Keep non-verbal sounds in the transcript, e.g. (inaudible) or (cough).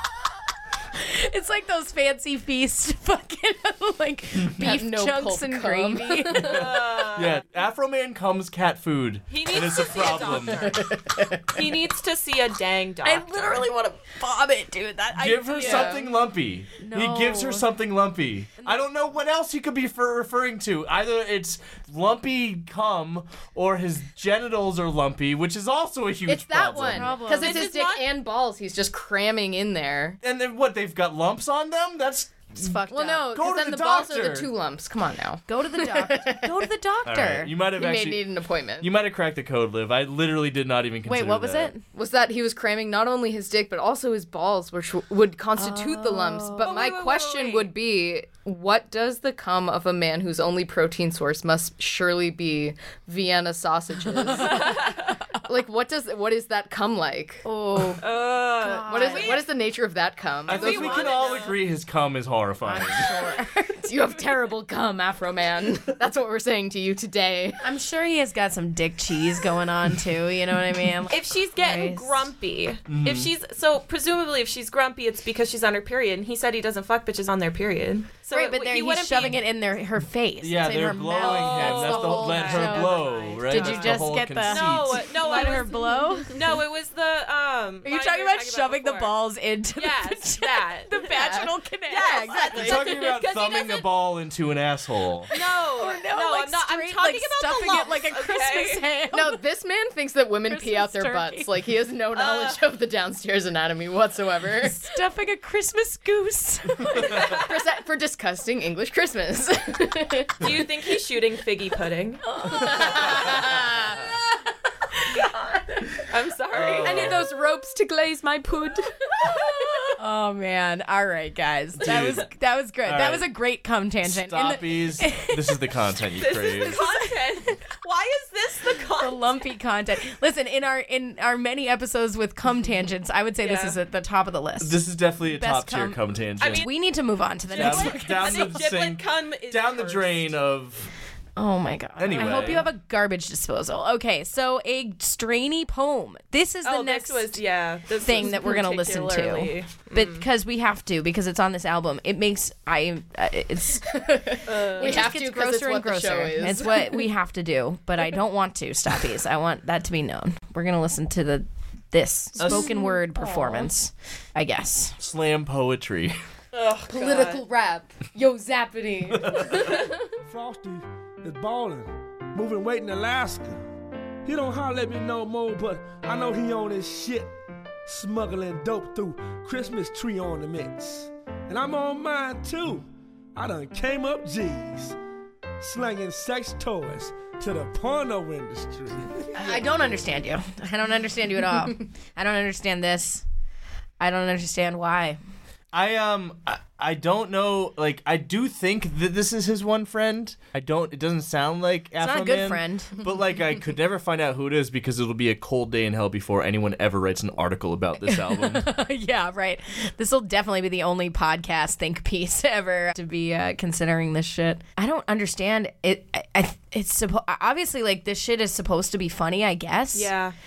It's like those fancy feast (laughs) fucking like beef no chunks pulp and cum. (laughs) gravy. (laughs) Yeah, Afro Man comes cat food. He and needs it's a to see a problem. he needs to see a dang doctor. I literally want to vomit, dude. That I Give her something lumpy. He gives her No. something lumpy. I don't know what else he could be fer- referring to. Either it's lumpy cum or his genitals are lumpy, which is also a huge It's that problem. one Problem. because it's This his is dick not- and balls. He's just cramming in there. And then what? They've got lumps on them? That's It's fucked Well, no, Go because to then the the, balls are the doctor. two lumps. Come on now, Go to (laughs) the doctor. Go to the All doctor. right, You might have you may actually need an appointment. You might have cracked the code, Liv. I literally did not even consider Wait, what was that. it? was that he was cramming not only his dick but also his balls, which w- would constitute the lumps. But my Oh. wait, wait, question wait. would be, what does the cum of a man whose only protein source must surely be Vienna (laughs) sausages? like, what does what is that cum like? Oh, Uh, What is what is the nature of that cum? I think we, can wanna all know. agree his cum is (laughs) horrifying. you have terrible cum, Afro (laughs) man. That's what we're saying to you today. I'm sure he has got some dick cheese going on too. You know what I mean? (laughs) if she's getting Christ. grumpy, Mm-hmm. if she's so presumably if she's grumpy, it's because she's on her period. And he said he doesn't fuck bitches on their period. So right, it- but there he he's wouldn't shoving be, it in their her face. yeah, it's in they're her blowing mouth. him. That's the whole let her show. blow, right? Did That's you the just whole get the- conceit. No, no, Let I her was- blow. (laughs) No, it was the um. Are you talking about shoving the ball? balls into (laughs) Yes, the, that the vaginal canal? Yeah, exactly. (laughs) You're talking about 'Cause he thumbing a doesn't- ball into an asshole. No, Oh, No, like I'm not. straight, I'm talking like about stuffing the lumps, it like a Christmas (laughs) okay? ham. No, this man thinks that women pee out their Christmas turkey. butts. Like he has no knowledge of the downstairs anatomy (laughs) whatsoever. stuffing a (laughs) Christmas (laughs) goose. for, sa- for disgusting English (laughs) Christmas. Do you think he's shooting figgy pudding? Oh, I'm sorry. Oh. I need those ropes to glaze my pud. (laughs) oh man! All right, guys, that Dude. was that was good. That right. was a great cum tangent. And the- Stoppies. this is the content (laughs) you crave. content. Why is this the the content? lumpy content. Listen, in our in our many episodes with cum tangents, I would say this Yeah. is at the top of the list. This is definitely a top Best tier cum. cum tangent. I mean- we need to move on to the down, next one. down I think the giblet sink- cum is down the cursed. drain of Oh my god. Anyway. I hope you have a garbage disposal. Okay, so a strainy poem. This is the Oh, next next was yeah. This thing was that we're gonna listen to, particularly- but mm. because we have to, because it's on this album, it makes I uh, (laughs) it's we just have to gets 'cause it's grosser and what the show grosser. is. It's what (laughs) we have to do, but I don't want to stoppies. I want that to be known. We're gonna listen to the this spoken word performance, I guess. slam poetry. political rap. Yo, zappity. Frosty is ballin', moving weight in Alaska. He don't holler at me no more, but I know he on his shit. Smuggling dope through Christmas tree ornaments. And I'm on mine too. I done came up G's. Slanging sex toys to the porno industry. (laughs) I don't understand you. I don't understand you at (laughs) all. I don't understand this. I don't understand why. I um I, I don't know like I do think that this is his one friend. I don't it doesn't sound like it's not a good friend. but like I could never find out who it is because it'll be a cold day in hell before anyone ever writes an article about (laughs) this album. yeah, right. This will definitely be the only podcast think (laughs) piece ever to be uh, considering this shit. I don't understand it. I, I, it's suppo- obviously like this shit is supposed to be funny, I guess. Yeah.